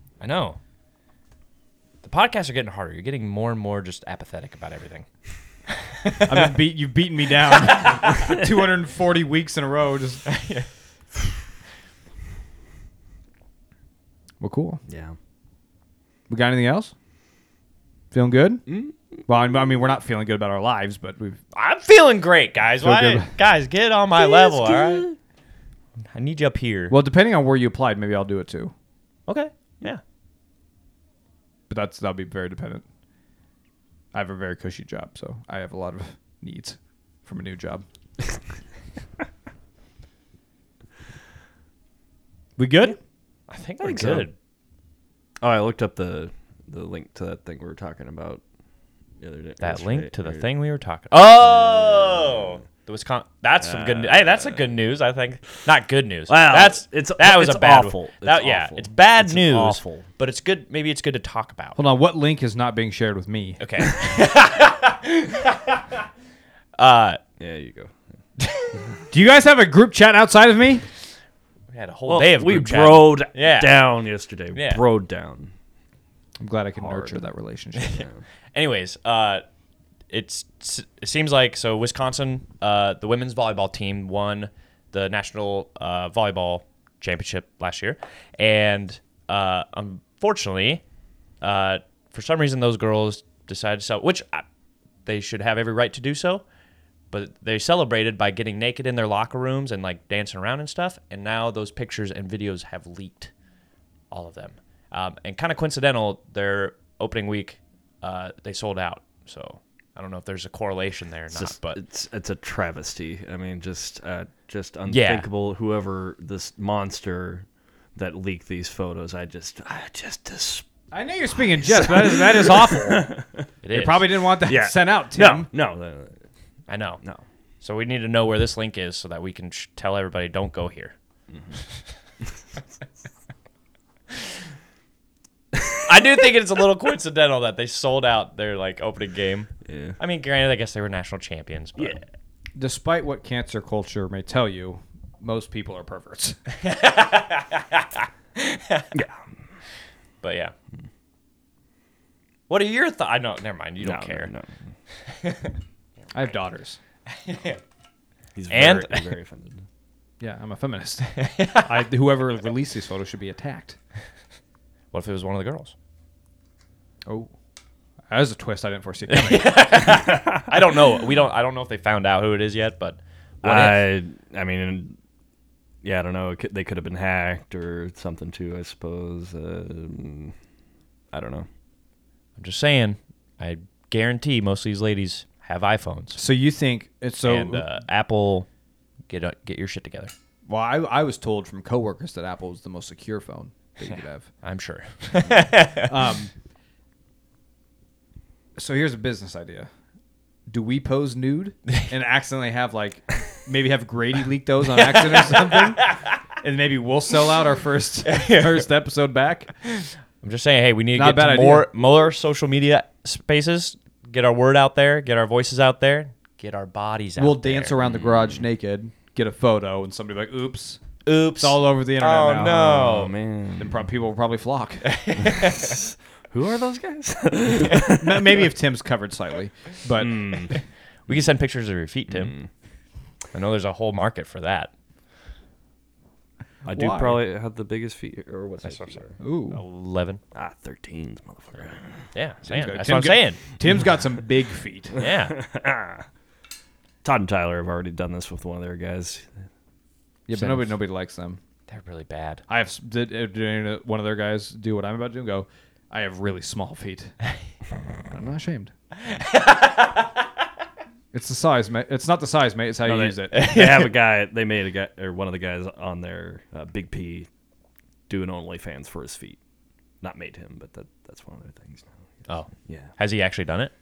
I know. The podcasts are getting harder. You're getting more and more just apathetic about everything. I've been beat. You've beaten me down 240 weeks in a row. Just well, cool. Yeah. We got anything else? Feeling good? Well, I I mean, we're not feeling good about our lives, but we've I'm feeling great, guys. Why good. don't- guys, get on my level, all right? I need you up here. well, depending on where you applied, maybe I'll do it too. okay. Yeah. But that's that'll be very dependent. I have a very cushy job, so I have a lot of needs from a new job. we good? I think I we're think so. good. Oh, I looked up the the link to that thing we were talking about the other day. That yesterday, link to the or- thing we were talking. Oh, the Wisconsin. That's some Uh, good. News. Hey, that's a good news. I think not good news. Wow, that's it's- that was it's a bad awful. one. It's That- yeah, awful. it's bad It's news. awful. but it's good. Maybe it's good to talk about. Hold on, what link is not being shared with me? Okay. uh, Yeah, you go. Do you guys have a group chat outside of me? we had a whole day of we group chat. broed Yeah. down yesterday. Yeah. Broed down. I'm glad I can nurture that relationship. Anyways, uh, it's it seems like so Wisconsin, uh, the women's volleyball team won the national uh, volleyball championship last year, and uh, unfortunately, uh, for some reason, those girls decided to sell, which I, they should have every right to do so. But they celebrated by getting naked in their locker rooms and like dancing around and stuff. And now those pictures and videos have leaked, all of them. Um, and kind of coincidental, their opening week, uh, they sold out. So I don't know if there's a correlation there or It's not. just, but it's it's a travesty. I mean, just uh, just unthinkable. Whoever this monster that leaked these photos, I just I just dis- I know you're speaking Jeff. That is, that is awful. it You is. probably didn't want that Yeah. sent out, no Tim. no uh, no, I know. no. So we need to know where this link is so that we can sh- tell everybody don't go here. Mm-hmm. I do think it's a little coincidental that they sold out their like opening game. Yeah. I mean, granted, I guess they were national champions. But yeah. Despite what cancer culture may tell you, most people are perverts. But yeah. Hmm. What are your thoughts? I know. Never mind. You don't No, care. no, no. I have daughters. He's And- very, very offended. Yeah, I'm a feminist. I, whoever released these photos should be attacked. What if it was one of the girls? Oh, that was a twist I didn't foresee coming. I don't know. We don't. I don't know if they found out who it is yet. But what if- I I mean, yeah, I don't know. It could, they could have been hacked or something too. I suppose. Um, I don't know. I'm just saying. I guarantee most of these ladies have iPhones. so you think it's so? and uh, Apple, get uh, get your shit together. well, I, I was told from coworkers that Apple was the most secure phone that you could have. I'm sure. Um, so here's a business idea. Do we pose nude and accidentally have like maybe have Grady leak those on accident or something? And maybe we'll sell out our first first episode back. I'm just saying, hey, we need to Not a get to bad more idea. more social media spaces. Get our word out there. Get our voices out there. Get our bodies out. We'll dance there. around the garage naked, get a photo, and somebody be like, "Oops, Oops! it's all over the internet oh now." no! man, Then prob- people will probably flock. who are those guys? Ma- maybe if Tim's covered slightly, but Hmm. We can send pictures of your feet, Mm. Tim. I know there's a whole market for that. I do Why? probably have the biggest feet, or what's that? Oh, ooh, Eleven. Ah, thirteens, motherfucker. Yeah, saying. got- that's Tim's what I'm got- saying. Tim's got some big feet. Yeah, Todd and Tyler have already done this with one of their guys. Yeah, but nobody nobody likes them. they're really bad. I have s- did, uh, did any of one of their guys do what I'm about to do and go, I have really small feet. I'm not ashamed. it's the size, mate. It's not the size, mate. It's how No, you they, use it. they have a guy. They made a guy or one of the guys on their uh, Big P do an OnlyFans for his feet. Not made him, but that that's one of their things now. Oh, Yeah, has he actually done it?